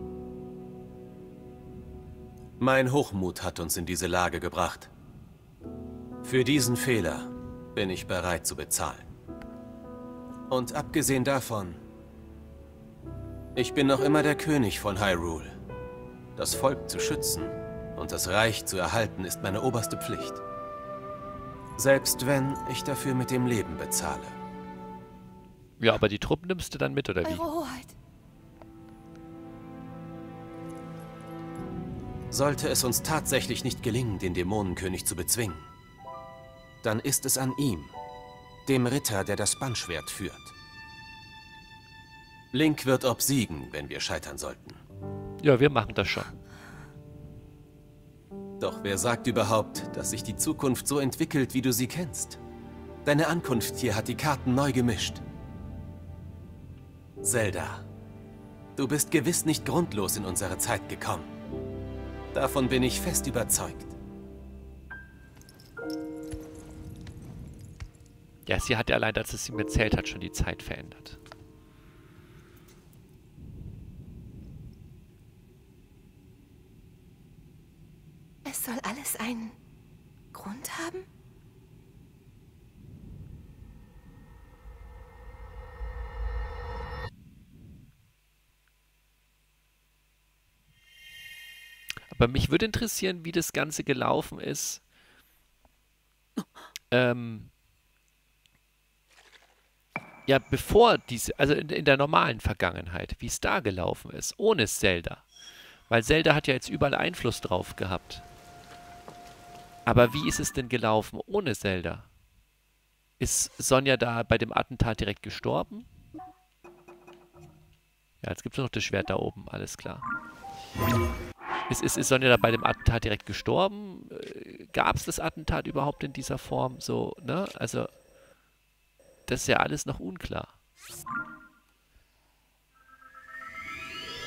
Mein Hochmut hat uns in diese Lage gebracht. Für diesen Fehler bin ich bereit zu bezahlen. Und abgesehen davon, ich bin noch immer der König von Hyrule. Das Volk zu schützen und das Reich zu erhalten ist meine oberste Pflicht. Selbst wenn ich dafür mit dem Leben bezahle. Ja, aber die Truppen nimmst du dann mit, oder wie? Eure Hoheit. Sollte es uns tatsächlich nicht gelingen, den Dämonenkönig zu bezwingen, dann ist es an ihm, dem Ritter, der das Bannschwert führt. Link wird obsiegen, wenn wir scheitern sollten. Ja, wir machen das schon. Doch wer sagt überhaupt, dass sich die Zukunft so entwickelt, wie du sie kennst? Deine Ankunft hier hat die Karten neu gemischt. Zelda, du bist gewiss nicht grundlos in unsere Zeit gekommen. Davon bin ich fest überzeugt. Ja, sie hat ja allein, als es ihm erzählt hat, schon die Zeit verändert. Es soll alles einen Grund haben? Aber mich würde interessieren, wie das Ganze gelaufen ist. Ähm, ja, bevor diese, also in, in der normalen Vergangenheit, wie es da gelaufen ist, ohne Zelda. Weil Zelda hat ja jetzt überall Einfluss drauf gehabt. Aber wie ist es denn gelaufen ohne Zelda? Ist Sonja da bei dem Attentat direkt gestorben? Ja, jetzt gibt es noch das Schwert da oben, alles klar. Ist, ist, ist Sonja da bei dem Attentat direkt gestorben? Äh, Gab es das Attentat überhaupt in dieser Form? So, ne? Also, das ist ja alles noch unklar.